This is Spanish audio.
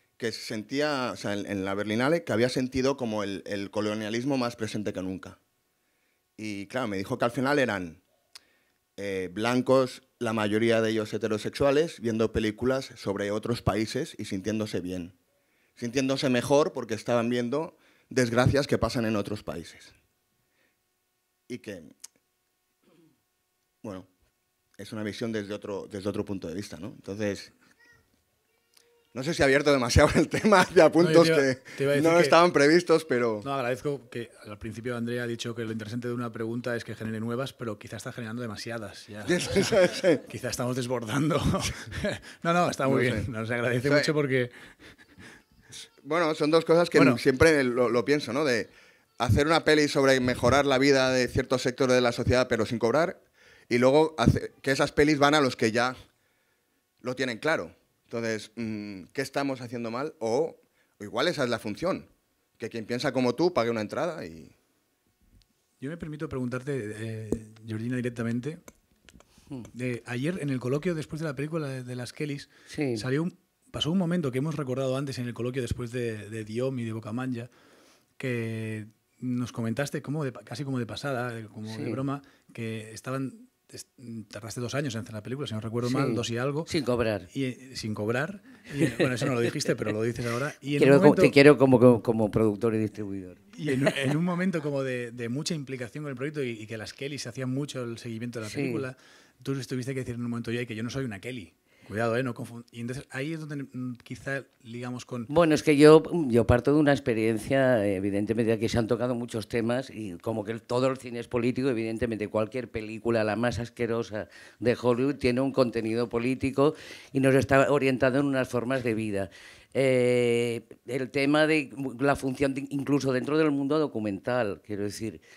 que sentía, o sea, en, la Berlinale, que había sentido como el colonialismo más presente que nunca. Y claro, me dijo que al final eran eh, blancos, la mayoría de ellos heterosexuales, viendo películas sobre otros países y sintiéndose bien. Sintiéndose mejor porque estaban viendo desgracias que pasan en otros países. Y que, bueno, es una visión desde otro, desde otro punto de vista, ¿no? Entonces, no sé si he abierto demasiado el tema hacia puntos que no estaban previstos, pero... No, agradezco que al principio Andrea ha dicho que lo interesante de una pregunta es que genere nuevas, pero quizá está generando demasiadas. Ya. quizá estamos desbordando. no, no, está muy bien. Nos agradece mucho porque... Bueno, son dos cosas que siempre lo, pienso, ¿no? De hacer una peli sobre mejorar la vida de ciertos sectores de la sociedad, pero sin cobrar, y luego que esas pelis van a los que ya lo tienen claro. Entonces, mm, ¿qué estamos haciendo mal? O, igual esa es la función, que quien piensa como tú pague una entrada y... Yo me permito preguntarte, eh, Georgina, directamente. Hmm. ayer en el coloquio después de la película de, las Kellys salió pasó un momento que hemos recordado antes en el coloquio después de, de Diom y de Bocamanja, que nos comentaste como casi como de pasada, como de broma, que estaban tardaste dos años en hacer la película, si no recuerdo mal, dos y algo. Sin cobrar. Y, sin cobrar. bueno, eso no lo dijiste, pero lo dices ahora. Y te quiero como, como, productor y distribuidor. Y en, un momento como de, mucha implicación con el proyecto y, que las Kelly se hacían mucho el seguimiento de la película, tú tuviste que decir en un momento ya que yo no soy una Kelly. Cuidado, ¿eh? No Y entonces ahí es donde mm, quizá ligamos con... Bueno, es que yo, yo parto de una experiencia, evidentemente, que se han tocado muchos temas y como que todo el cine es político, evidentemente cualquier película, la más asquerosa de Hollywood, tiene un contenido político y nos está orientado en unas formas de vida. Eh, el tema de la función, incluso dentro del mundo documental, quiero decir,